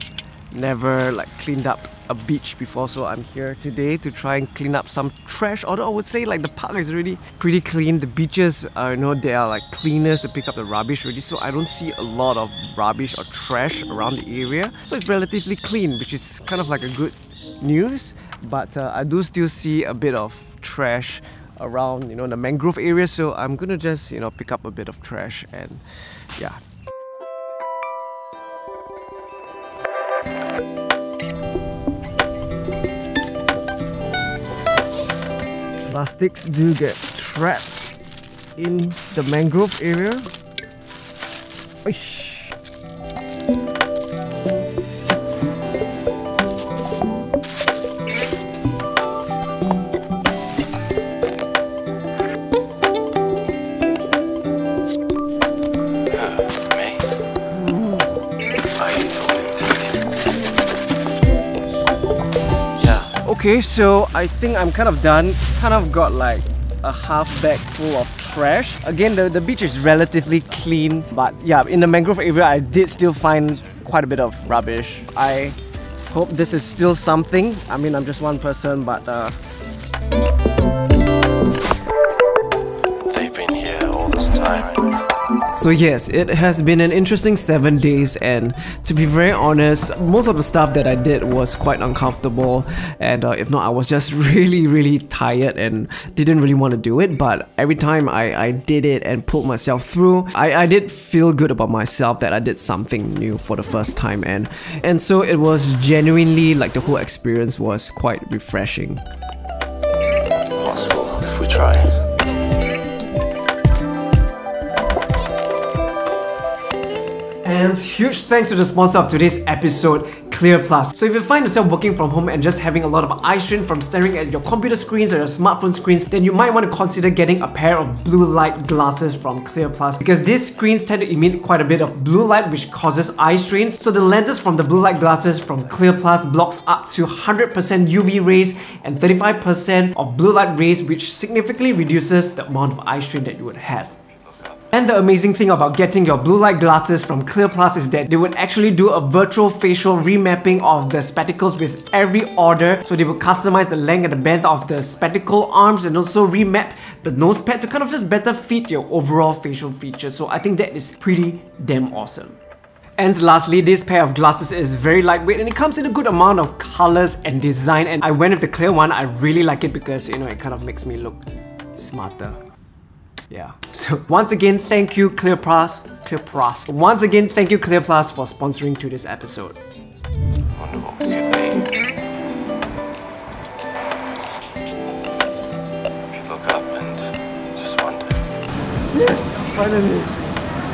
never like cleaned up a beach before so I'm here today to try and clean up some trash. Although I would say like the park is already pretty clean. The beaches are you know they are like cleaners to pick up the rubbish already so I don't see a lot of rubbish or trash around the area. So it's relatively clean which is kind of like a good news. But uh, I do still see a bit of trash around you know the mangrove area so I'm gonna just you know pick up a bit of trash and yeah plastics do get trapped in the mangrove area. Oish. Okay, so I think I'm kind of done. Kind of got like a half bag full of trash. Again, the, the beach is relatively clean, but yeah, in the mangrove area, I did still find quite a bit of rubbish. I hope this is still something. I mean, I'm just one person, but uh, So yes, it has been an interesting 7 days and to be very honest, most of the stuff that I did was quite uncomfortable and uh, if not I was just really really tired and didn't really want to do it but every time I, I did it and pulled myself through, I, I did feel good about myself that I did something new for the first time and, and so it was genuinely like the whole experience was quite refreshing. Possible if we try. And huge thanks to the sponsor of today's episode, Qlearplus. So if you find yourself working from home and just having a lot of eye strain from staring at your computer screens or your smartphone screens, then you might want to consider getting a pair of blue light glasses from Qlearplus because these screens tend to emit quite a bit of blue light which causes eye strain. So the lenses from the blue light glasses from Qlearplus blocks up to 100% UV rays and 35% of blue light rays which significantly reduces the amount of eye strain that you would have. And the amazing thing about getting your blue light glasses from Qlearplus is that they would actually do a virtual facial remapping of the spectacles with every order. So they would customize the length and the bend of the spectacle arms and also remap the nose pad to kind of just better fit your overall facial features. So I think that is pretty damn awesome. And lastly, this pair of glasses is very lightweight and it comes in a good amount of colors and design and I went with the clear one. I really like it because you know it kind of makes me look smarter. Yeah. So once again, thank you Qlearplus. Clear Plus. Once again, thank you Qlearplus for sponsoring to this episode. Wonder what we could be. You look up and just wonder. Yes, finally.